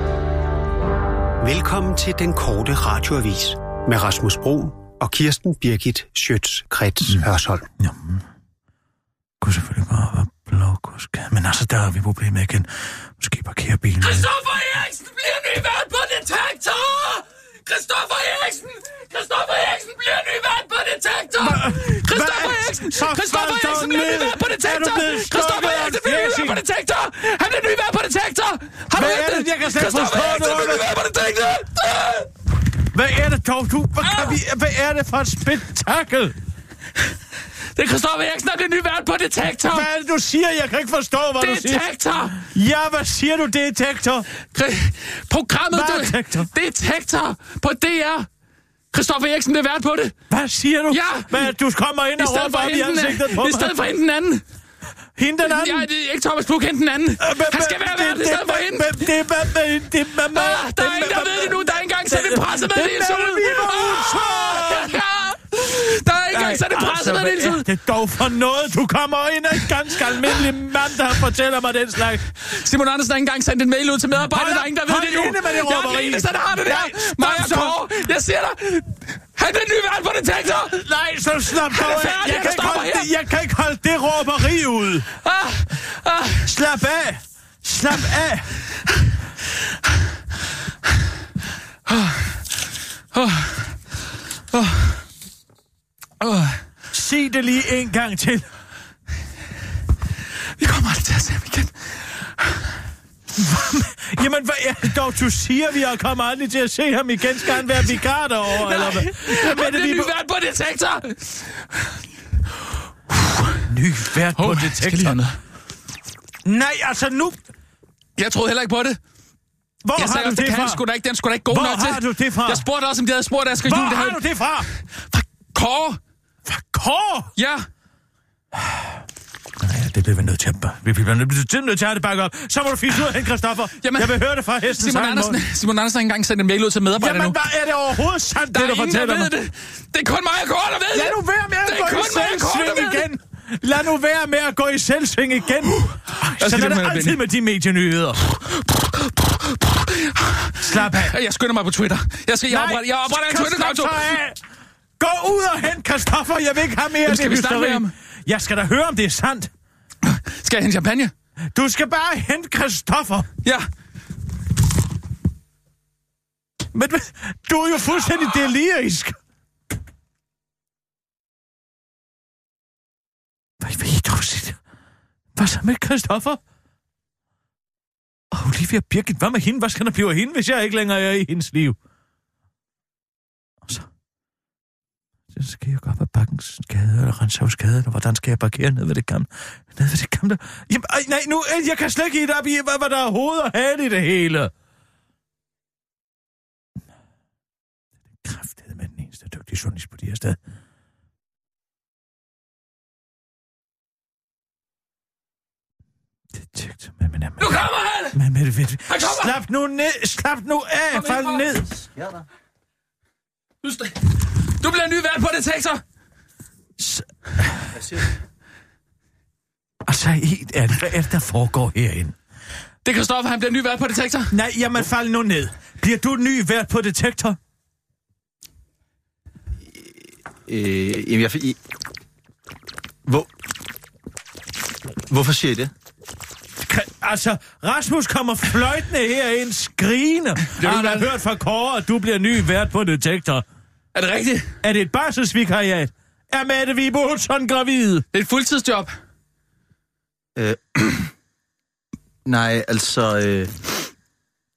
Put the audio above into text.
Velkommen til den korte radioavis med Rasmus Bro og Kirsten Birgit Schøtz-Krets mm. Hørsholm. Jamen, kunne selvfølgelig bare være blåkusk. Men altså, der har vi problemet igen. Måske parkere bilen. Christoffer Eriksen bliver ny vært på Detektor! Christoffer Eriksen! Christoffer Eriksen bliver ny vært på Detektor! Christoffer Eriksen! Dog Eriksen bliver ny vært på Er Detektor! af Eriksen bliver ny vært på Detektor! Han bliver ny vært på Detektor! Har du hørt er det? Forstå Eriksen bliver ny vært på Detektor! Hvad er det dog, du? Hvad, kan vi, hvad er det for et spektakel? Det er Christoffer Eriksen, der bliver ny vært på Detektor! Hvad er det, du siger? Jeg kan ikke forstå, hvad du siger. Detektor! Ja, hvad siger du, detektor? Programmet... Hvad er Detektor? Detektor på DR! Christoffer Eriksen bliver vært på det! Hvad siger du? Ja. Hvad, du kommer ind I og råber for op i hende ansigtet på i mig. stedet for hende den anden. Hende den anden? Ja, det er ikke Thomas Puk, hende den anden. Han skal være vært i stedet for hende. Det, det, det, det, det, det, Ah, der er ingen, der ved det nu. Der er ikke engang sendt en pressemeddelelse Det er ud. Ah, ja. Der er ikke engang sendt en pressemeddelelse altså, det er dog for noget? Du kommer ind af en ganske almindelig mand, der fortæller mig den slags. Simon Andersen har ikke engang sendt en mail ud til medarbejderne. Der er ingen, der ved det nu. Jeg er den eneste, der har det der. Maja. Kåre, jeg siger dig. Han bliver ny vært på Detektor. Nej, så slap er dog af. Jeg kan, ikke holde, det, jeg kan ikke holde det råberi ud. Ah, ah. Slap af. Slap af. Åh, Sig det lige en gang til. Vi kommer aldrig til at se ham igen. Jamen, hvad er dog, du siger? Vi har kommet aldrig til at se ham igen. Skal han være vikar derovre, eller hvad? Nej, Hvad er det, vi vært på Detektor. Ny vært på detektor. Nej, altså nu... Jeg troede heller ikke på det. Hvor Jeg har sagde du det det fra? sgu da ikke. Den skulle da ikke god Hvor nok til. har du det fra? Jeg spurgte også, om de havde spurgt Asger Juhl. Hvor Det har havde... du det fra? Fra Kåre. Fra Kåre? Ja. Nej, det bliver vi nødt til at... Vi bliver nødt til, nødt til at bakket op. Så må du fiske ud af Christoffer. Jamen, jeg vil høre det fra hesten Simon Andersen, Simon Andersen har ikke engang sendt en mail ud til medarbejderne Jamen, nu. hvad er det overhovedet sandt, Der det er du ingen, fortæller mig? det. Det er kun mig og Kåre, der ved Lad nu være med at gå i selvsving igen. Lad nu være med at gå i selvsving igen. skal Sådan er det med altid med de medienyheder. Slap af. Jeg skynder mig på Twitter. Jeg skal, jeg opretter, jeg opretter en Twitter-konto. Gå ud og hent Christoffer. Jeg vil ikke have mere af Jamen, skal det vi snakke med ham? Jeg skal da høre, om det er sandt. Skal jeg hente champagne? Du skal bare hente Christoffer. Ja. Men du er jo fuldstændig delirisk. Hvad ved du, Sid? Hvad så med Christoffer? Og Olivia Birgit, hvad med hende? Hvad skal der blive af hende, hvis jeg ikke længere er i hendes liv? Og så... Så skal jeg gå op ad bakkens gade, eller Renshavs gade, eller hvordan skal jeg parkere ned ved det gamle? Ned ved det gamle... Jamen, ej, nej, nu, øh, jeg kan slet ikke det op i, hvad, hvad der er hoved og hale i det hele. Kræftet med den eneste dygtige journalist på det her sted. Detektor, men, men, men, Nu kommer han! men, men, men, Han kommer! slap nu ned, slap nu af, fald ned. Du, st- du bliver ny vært på Detektor. Altså, helt ærligt, hvad er det, der foregår herinde? Det er Christoffer, han bliver ny vært på Detektor. Nej, jamen, fald nu ned. Bliver du ny vært på detektor? Øh, jamen, jeg... I, hvor... Hvorfor siger I det? Altså, Rasmus kommer fløjtende herind, skrigende. du har hørt fra Kåre, at du bliver ny vært på detektor. Er det rigtigt? Er det et barselsvikariat? Er Mette Vibe Olsson gravid? Det er et fuldtidsjob. Øh, nej, altså... Øh,